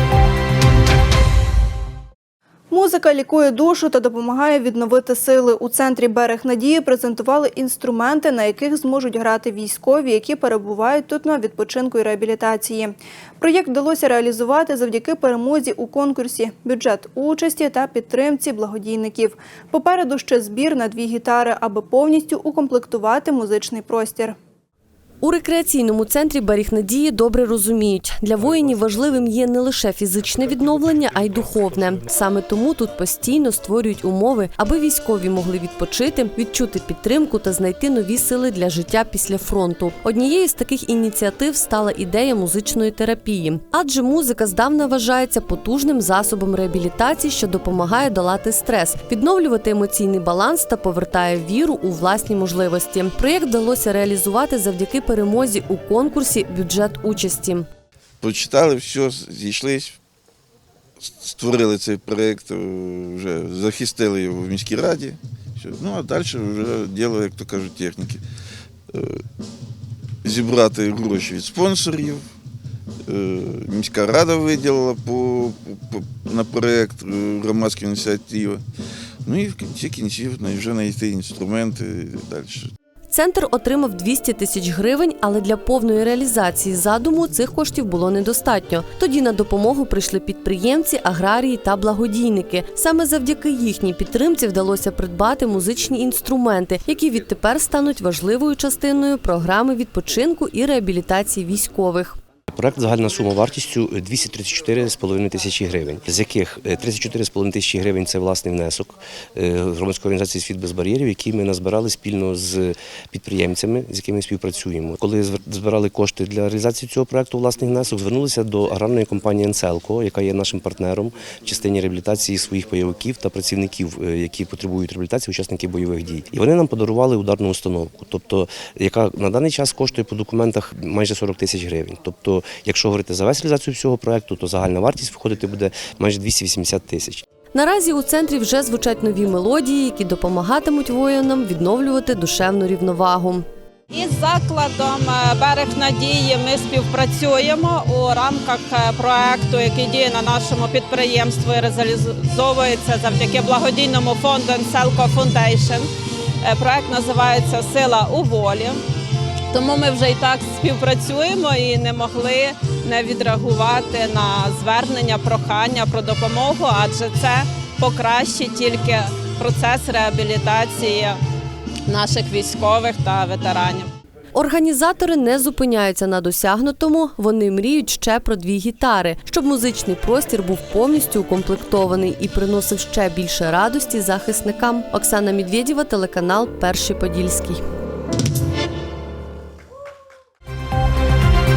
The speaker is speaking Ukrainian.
Музика лікує душу та допомагає відновити сили. У центрі Берег Надії презентували інструменти, на яких зможуть грати військові, які перебувають тут на відпочинку і реабілітації. Проєкт вдалося реалізувати завдяки перемозі у конкурсі, бюджет участі та підтримці благодійників. Попереду ще збір на дві гітари, аби повністю укомплектувати музичний простір. У рекреаційному центрі «Беріг Надії» добре розуміють, для воїнів важливим є не лише фізичне відновлення, а й духовне. Саме тому тут постійно створюють умови, аби військові могли відпочити, відчути підтримку та знайти нові сили для життя після фронту. Однією з таких ініціатив стала ідея музичної терапії, адже музика здавна вважається потужним засобом реабілітації, що допомагає долати стрес, відновлювати емоційний баланс та повертає віру у власні можливості. Проєкт вдалося реалізувати завдяки перемозі у конкурсі бюджет участі. Прочитали все, зійшлись, створили цей проєкт, е, вже захистили його в міській раді. Все. Ну а далі вже діло, як то кажуть, техніки. Е, Зібрати гроші від спонсорів. Е, Міська рада виділила по, по, на проєкт громадська ініціатива. Ну і в кінці кінців ну, вже знайти інструменти і далі. Центр отримав 200 тисяч гривень, але для повної реалізації задуму цих коштів було недостатньо. Тоді на допомогу прийшли підприємці, аграрії та благодійники. Саме завдяки їхній підтримці вдалося придбати музичні інструменти, які відтепер стануть важливою частиною програми відпочинку і реабілітації військових. Проект загальна сума вартістю 234,5 тисячі гривень, з яких е, 34,5 тисячі гривень це власний внесок е, громадської організації Світ без бар'єрів, який ми назбирали спільно з підприємцями, з якими співпрацюємо. Коли збирали кошти для реалізації цього проекту, власний внесок, звернулися до аграрної компанії «Енселко», яка є нашим партнером в частині реабілітації своїх бойовиків та працівників, е, які потребують реабілітації, учасників бойових дій. І вони нам подарували ударну установку, тобто яка на даний час коштує по документах майже 40 тисяч гривень. Тобто, якщо говорити за весь реалізацію всього проекту, то загальна вартість виходити буде майже 280 тисяч. Наразі у центрі вже звучать нові мелодії, які допомагатимуть воїнам відновлювати душевну рівновагу. Із закладом е, Берег Надії ми співпрацюємо у рамках е, проекту, який діє на нашому підприємстві і реалізовується завдяки благодійному фонду Foundation. Е, Проект називається Сила у волі. Тому ми вже і так співпрацюємо і не могли не відреагувати на звернення, прохання про допомогу, адже це покращить тільки процес реабілітації наших військових та ветеранів. Організатори не зупиняються на досягнутому. Вони мріють ще про дві гітари, щоб музичний простір був повністю укомплектований і приносив ще більше радості захисникам. Оксана Медведєва, телеканал Перший Подільський.